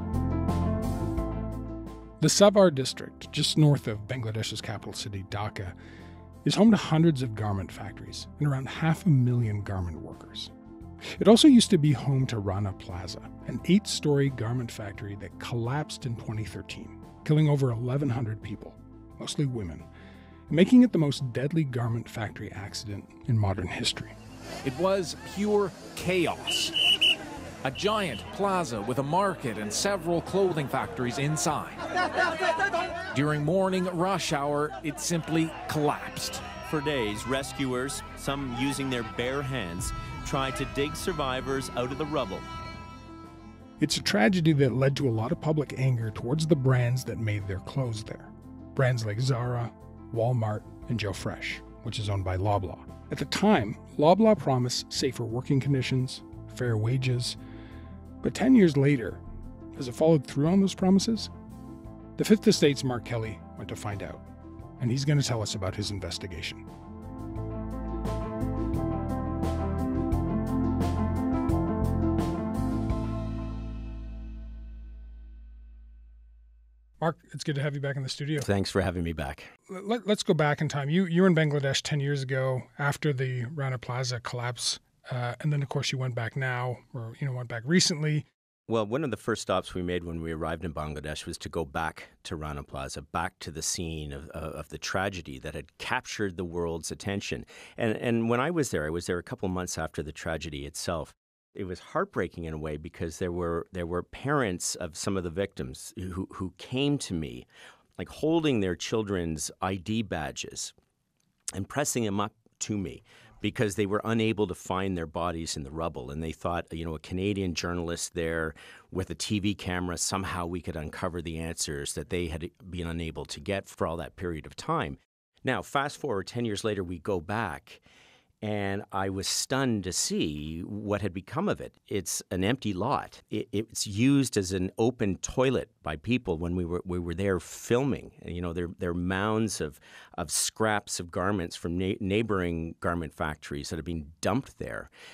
The Savar district, just north of Bangladesh's capital city, Dhaka, is home to hundreds of garment factories and around half a million garment workers. It also used to be home to Rana Plaza, an eight story garment factory that collapsed in 2013, killing over 1,100 people, mostly women, making it the most deadly garment factory accident in modern history. It was pure chaos. A giant plaza with a market and several clothing factories inside. During morning rush hour, it simply collapsed. For days, rescuers, some using their bare hands, tried to dig survivors out of the rubble. It's a tragedy that led to a lot of public anger towards the brands that made their clothes there. Brands like Zara, Walmart, and Joe Fresh, which is owned by Loblaw. At the time, Loblaw promised safer working conditions, fair wages, but 10 years later, has it followed through on those promises? The Fifth Estate's Mark Kelley went to find out, and he's going to tell us about his investigation. Mark, it's good to have you back in the studio. Thanks for having me back. Let, us go back in time. You you were in Bangladesh 10 years ago after the Rana Plaza collapse. Uh, and then, of course, you went back now, or you know, went back recently. Well, one of the first stops we made when we arrived in Bangladesh was to go back to Rana Plaza, back to the scene of, uh, of the tragedy that had captured the world's attention. And, and when I was there, I was there a couple months after the tragedy itself it was heartbreaking in a way because there were there were parents of some of the victims who who came to me like holding their children's ID badges and pressing them up to me because they were unable to find their bodies in the rubble. And they thought you know a Canadian journalist there with a TV camera somehow we could uncover the answers that they had been unable to get for all that period of time. Now fast forward 10 years later we go back and I was stunned to see what had become of it. It's an empty lot. It, it's used as an open toilet by people when we were we were there filming. You know, there there are mounds of of scraps of garments from na- neighboring garment factories that have been dumped there.